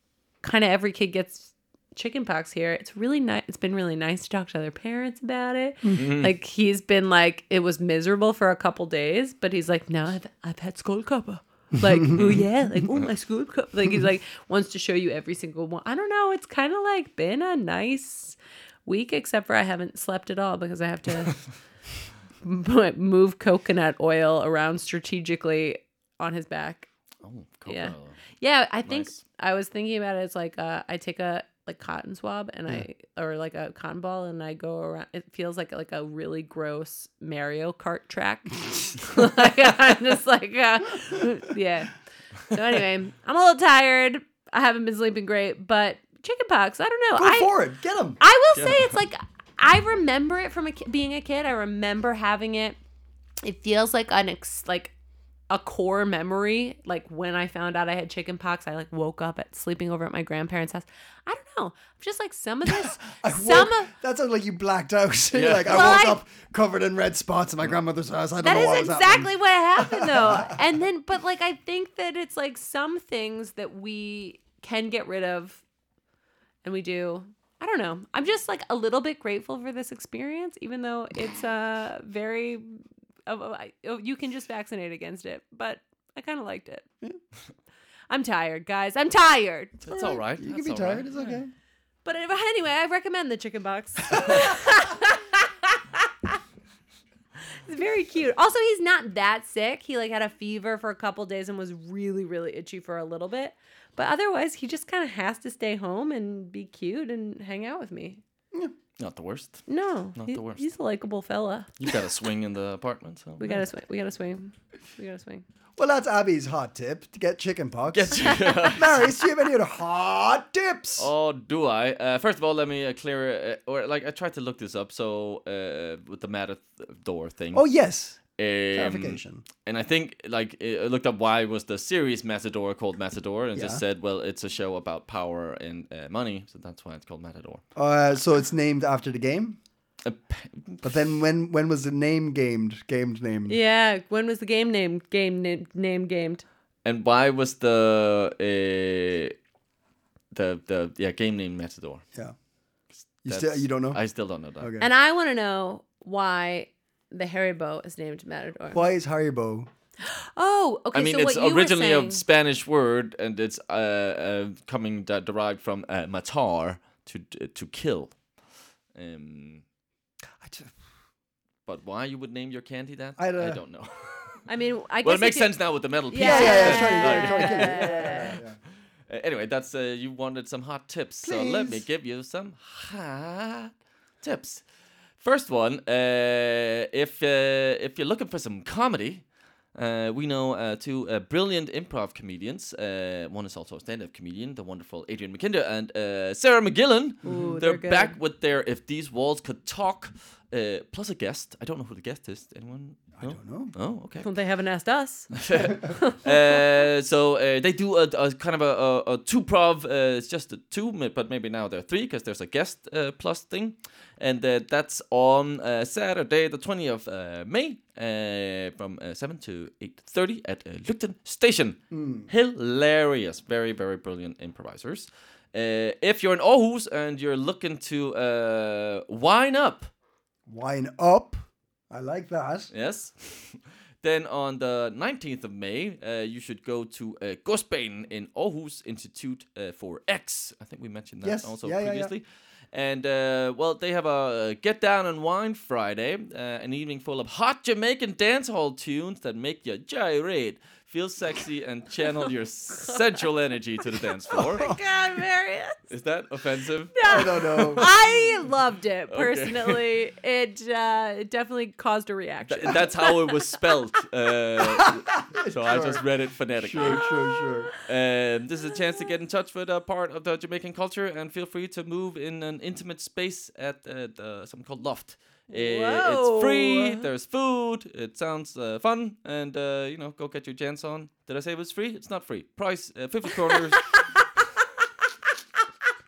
kind of every kid gets chickenpox here. It's really nice. It's been really nice to talk to other parents about it. Like he's been like it was miserable for a couple days, but he's like now I've I've had skull copper. Like oh yeah, like oh my skull copper. Like he's like wants to show you every single one. I don't know. It's kind of like been a nice week, except for I haven't slept at all because I have to m- move coconut oil around strategically on his back. Oh, Yeah. cool. Yeah, I think Nice. I was thinking about it. It's like uh, I take a like cotton swab and I or like a cotton ball and I go around. It feels like like a really gross Mario Kart track. like I'm just like uh, yeah. So anyway, I'm a little tired. I haven't been sleeping great, but chickenpox. I don't know. Go I for it. Get him. I will say it's like I remember it from a ki- being a kid. I remember having it. It feels like an ex- like a core memory. Like when I found out I had chicken pox, I like woke up at sleeping over at my grandparents' house. I don't know. I'm just like some of this, I some woke- of that sounds like you blacked out. You're Yeah. like, I Well, woke I- up covered in red spots at my grandmother's house. I don't That know what is was exactly what happened though. and then but like I think that it's like some things that we can get rid of and we do. I don't know. I'm just like a little bit grateful for this experience even though it's uh very of I- oh, you can just vaccinate against it, but I kind of liked it. I'm tired, guys. I'm tired. That's all right. happening. You That's can be all right. tired. It's okay. But anyway, I recommend the chicken box. it's very cute. Also, he's not that sick. He like had a fever for a couple days and was really, really itchy for a little bit. But otherwise, he just kind of has to stay home and be cute and hang out with me. Not the worst. No, Not he- the worst. he's a likable fella. You got a swing in the apartment. So We gotta swing. We gotta swing. We gotta swing. Well, that's Abby's hot tip to get chicken pox. Yes. Marius, do you have any other hot tips? Oh, do I? Uh, first of all, let me uh, clear, uh, or like I tried to look this up. So uh, with the matter door thing. Oh, yes. Um, Clarification. and I think like I looked up why was the series Matador called Matador, and it Yeah. just said, well, it's a show about power and uh, money, so that's why it's called Matador. Uh, so it's named after the game. Uh, p- But then when when was the name gamed? Gamed named. Yeah. When was the game named? Game name, name gamed. and why was the uh, the the yeah game name Matador? Yeah. You still That's- you don't know? I still don't know that. Okay. And I want to know why the Haribo is named Matador. Why is Haribo? Oh, okay. I mean, so it's what you originally were saying, a Spanish word, and it's uh, uh, coming de- derived from uh, matar to to kill. Um, I just, but why you would name your candy that? I don't know. don't know. I mean, I guess well, it if makes you- sense now with the metal piece. Yeah, yeah, yeah, yeah, yeah, sure, yeah, yeah, sure, yeah, yeah, yeah, yeah, yeah, yeah. Uh, anyway, that's uh, you wanted some hot tips, so let me Please. give you some hot tips. First one, uh, if uh, if you're looking for some comedy, uh, we know uh, two uh, brilliant improv comedians. Uh, one is also a stand-up comedian, the wonderful Adrian McKinder and uh, Sarah McGillan. Ooh, they're they're good. back with their "If These Walls Could Talk," uh, plus a guest. I don't know who the guest is. Anyone? I don't know. Oh, okay. Well, they haven't asked us. Uh, so uh, they do a, a kind of a, a, a two prov. Uh, it's just a two, ma- but maybe now there are three because there's a guest uh, plus thing, and uh, that's on uh, Saturday, the 20th of uh, May, uh, from uh, 7 to 8:30 at uh, Luton Station. Hilarious, very very brilliant improvisers. Uh, if you're in Aarhus and you're looking to uh, wine up, Wine up. I like that. Yes. then on the 19th of May, uh, you should go to uh, Gospelen in Aarhus Institute uh, for X. I think we mentioned that Yes, also yeah, yeah, yeah. previously. And uh, well, they have a Get Down and Wine Friday, uh, an evening full of hot Jamaican dancehall tunes that make you gyrate, feel sexy, and channel your sensual energy to the dance floor. Oh, God, Marius. Is that offensive? I don't know. I loved it personally. It uh, it definitely caused a reaction. Th- That's how it was spelled. Uh, so I just read it phonetically. sure, sure, sure. Um, this is a chance to get in touch with a part of the Jamaican culture and feel free to move in an intimate space at uh, the, something called Loft. Uh, Whoa. It's free, there's food, it sounds uh, fun, and uh, you know, go get your jams on. Did I say it was free? It's not free. Price uh, 50 kroners.